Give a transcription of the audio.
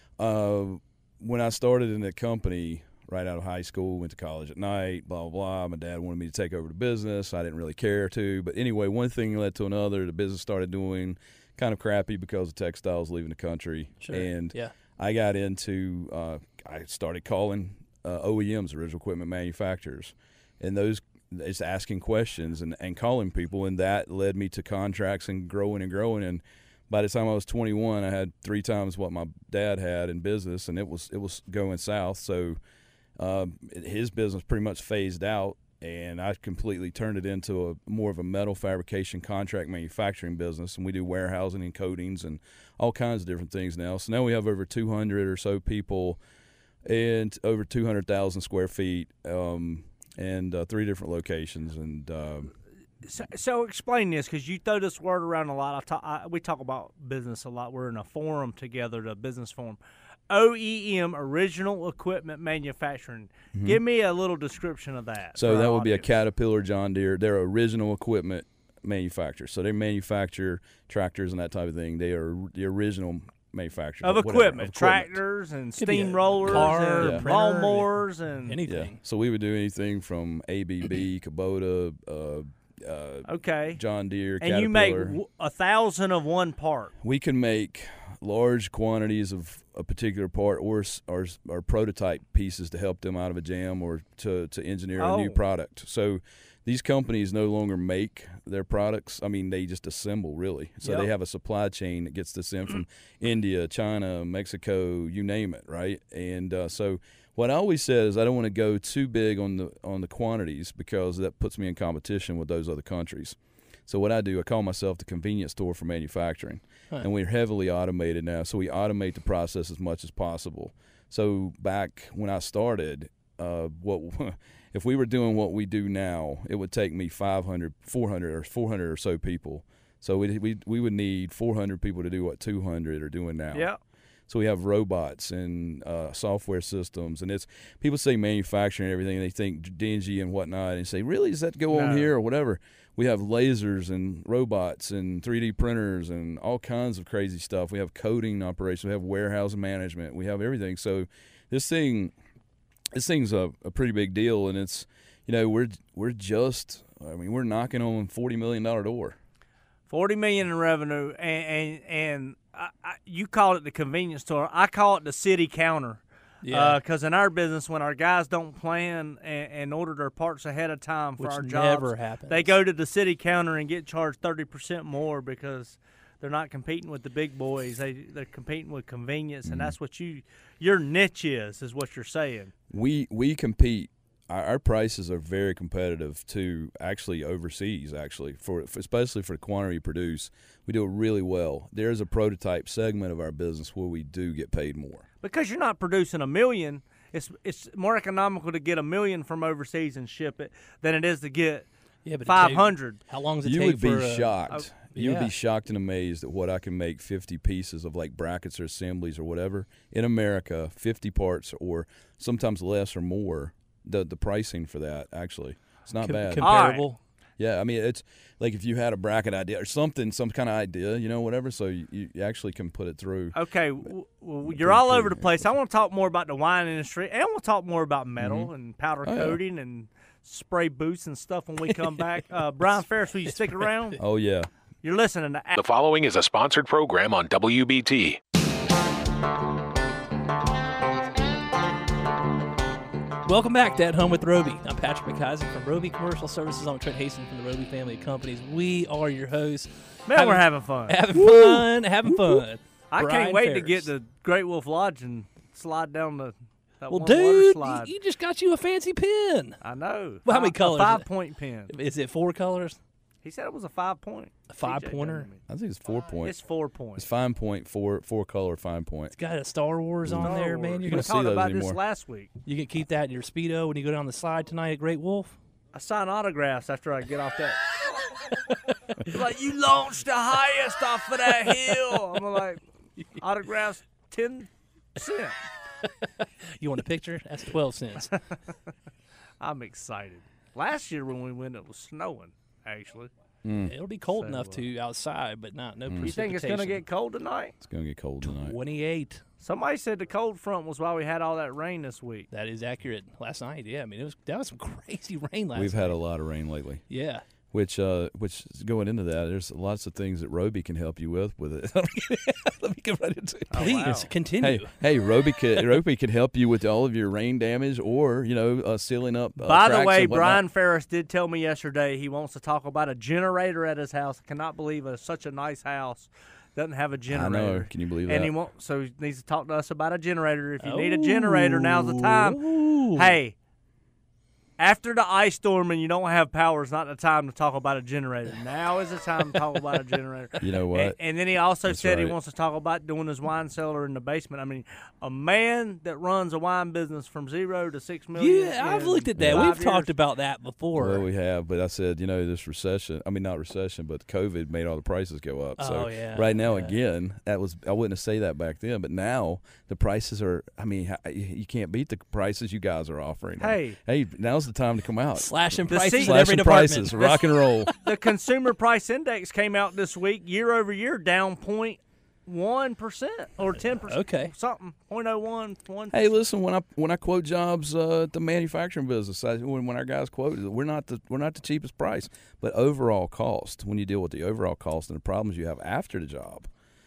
uh, when I started in the company right out of high school, went to college at night, blah blah blah. My dad wanted me to take over the business. I didn't really care to, but anyway, one thing led to another. The business started doing kind of crappy because of textiles leaving the country, Sure. and Yeah. I got into uh, I started calling uh, OEMs, original equipment manufacturers, and those it's asking questions and, and calling people, and that led me to contracts and growing and growing. And by the time I was 21, I had three times what my dad had in business, and it was it was going south. So um, his business pretty much phased out and I completely turned it into a more of a metal fabrication contract manufacturing business, and we do warehousing and coatings and all kinds of different things now. So now we have over 200 or so people, and over 200,000 square feet, um, and uh, three different locations, and. Um, So, so explain this because you throw this word around a lot. I talk, I, we talk about business a lot. We're in a forum together, the business forum. OEM, Original Equipment Manufacturing. Give me a little description of that. Mm-hmm. So that our would be a. Caterpillar, John Deere. They're original equipment manufacturer. So they manufacture tractors and that type of thing. They are the original manufacturer of whatever, equipment, of tractors and Could be a steamrollers car, and Yeah. printer, lawnmowers and Yeah. anything. So we would do anything from ABB, Kubota, uh, uh, okay. John Deere, And you make w- a thousand of one part. we can make large quantities of a particular part or or, or prototype pieces to help them out of a jam or to, to engineer a new Oh. product. So these companies no longer make their products. I mean, they just assemble really. So they have a supply chain that gets this in from India, China, Mexico, you name it, right? And uh, so what I always said is I don't want to go too big on the on the quantities because that puts me in competition with those other countries. So what I do, I call myself the convenience store for manufacturing, and we're heavily automated now. So we automate the process as much as possible. So back when I started, uh, what if we were doing what we do now? It would take me 500, 400, or 400 or so people. So we we we would need 400 people to do what 200 are doing now. Yeah. So we have robots and uh, software systems, and it's people say manufacturing and everything, and they think dingy and whatnot, and say, really, does that go on here or whatever? We have lasers and robots and 3D printers and all kinds of crazy stuff. We have coding operations, we have warehouse management, we have everything. So this thing, this thing's a, a pretty big deal, and it's you know we're we're just I mean we're knocking on forty million dollar door. Forty million in revenue, and and, and I, I, you call it the convenience store. I call it the city counter. Yeah. Because in our business, when our guys don't plan and, and order their parts ahead of time for Which our never jobs, happens. they go to the city counter and get charged thirty percent more because they're not competing with the big boys. They they're competing with convenience, Mm-hmm. and that's what you your niche is, is what you're saying. we we compete. Our, our prices are very competitive to actually overseas. Actually, for, for especially for the quantity we produce, we do it really well. There is a prototype segment of our business where we do get paid more. because you're not producing a million. It's it's more economical to get a million from overseas and ship it than it is to get yeah, but it take- How long does it You take would be for, uh, shocked. you would be shocked and amazed at what I can make 50 pieces of like brackets or assemblies or whatever in America, 50 parts or sometimes less or more. The the pricing for that actually, it's not com- bad. comparable? Yeah, I mean it's like if you had a bracket idea or something, some kind of idea, you know, whatever. So you, you actually can put it through. Okay, w- w- you're all over the place. I want to talk more about the wine industry, and we'll talk more about metal and powder Oh, yeah. coating and spray boots and stuff when we come back. Uh, Brian Ferris, will you stick around? Oh yeah, You're listening to. The following is a sponsored program on WBT. Welcome back to At Home with Roby. I'm Patrick McIsaac from Roby Commercial Services. I'm Trent Hastings from the Roby family of companies. We are your hosts. Man, we're having fun. Having fun, having fun. I Brian can't wait to get Ferris. to Great Wolf Lodge and slide down the that Well, dude, you, slide. you just got you a fancy pen. I know. Well, how many Five- colors A five point pen. Is it four colors? He said it was a five point. A five TJ pointer? told. I think it's four point. It's four It's points. fine point four four color fine point. It's got a Star Wars on Star there, man. Wars. You're we gonna see talked those about this last week. you can keep that in your speedo when you go down the slide tonight at Great Wolf. I sign autographs after I get off that. It's like you launched the highest off of that hill. I'm like, autographs ten cent. You want a picture? That's twelve cents. I'm excited. Last year when we went, it was snowing. Actually, It'll be cold So, enough uh, to outside, but not no you precipitation. think it's gonna get cold tonight? It's gonna get cold tonight. twenty-eight? Somebody said the cold front was why we had all that rain this week. That is accurate. Last night, yeah. I mean, it was that was some crazy rain last We've night. had a lot of rain lately. yeah. Which, uh, which is going into that, there's lots of things that Roby can help you with. With it, let me get right into it. Please wow. continue. Hey, hey, Roby can Roby can help you with all of your rain damage, or you know, uh, sealing up. Uh, By the way. Brian Ferris did tell me yesterday he wants to talk about a generator at his house. I cannot believe a, such a nice house doesn't have a generator. know. Can you believe And that? he wants so he needs to talk to us about a generator. If you need a generator, now's the time. Ooh. Hey, After the ice storm and you don't have power, it's not the time to talk about a generator. Now is the time to talk about a generator. You know what? and then he also That's said he wants to talk about doing his wine cellar in the basement. I mean, a man that runs a wine business from zero to six million. Yeah, I've looked at that. We've talked about that before. Well, we have, but I said, you know, this recession. I mean, not recession, but COVID made all the prices go up. So Oh, yeah, right now, yeah. again, that was I wouldn't say that back then, but now the prices are. I mean, you can't beat the prices you guys are offering. Hey. hey, now's the time to come out. Slashing The prices seat- in every Slashing department. prices, rock and roll. the consumer price index came out this week, year over year, down 0.1 percent or ten percent. Okay. something 0.01, one. Hey, listen, when I when I quote jobs uh, at the manufacturing business, I, when when our guys quote, we're not the we're not the cheapest price, but overall cost. When you deal with the overall cost and the problems you have after the job,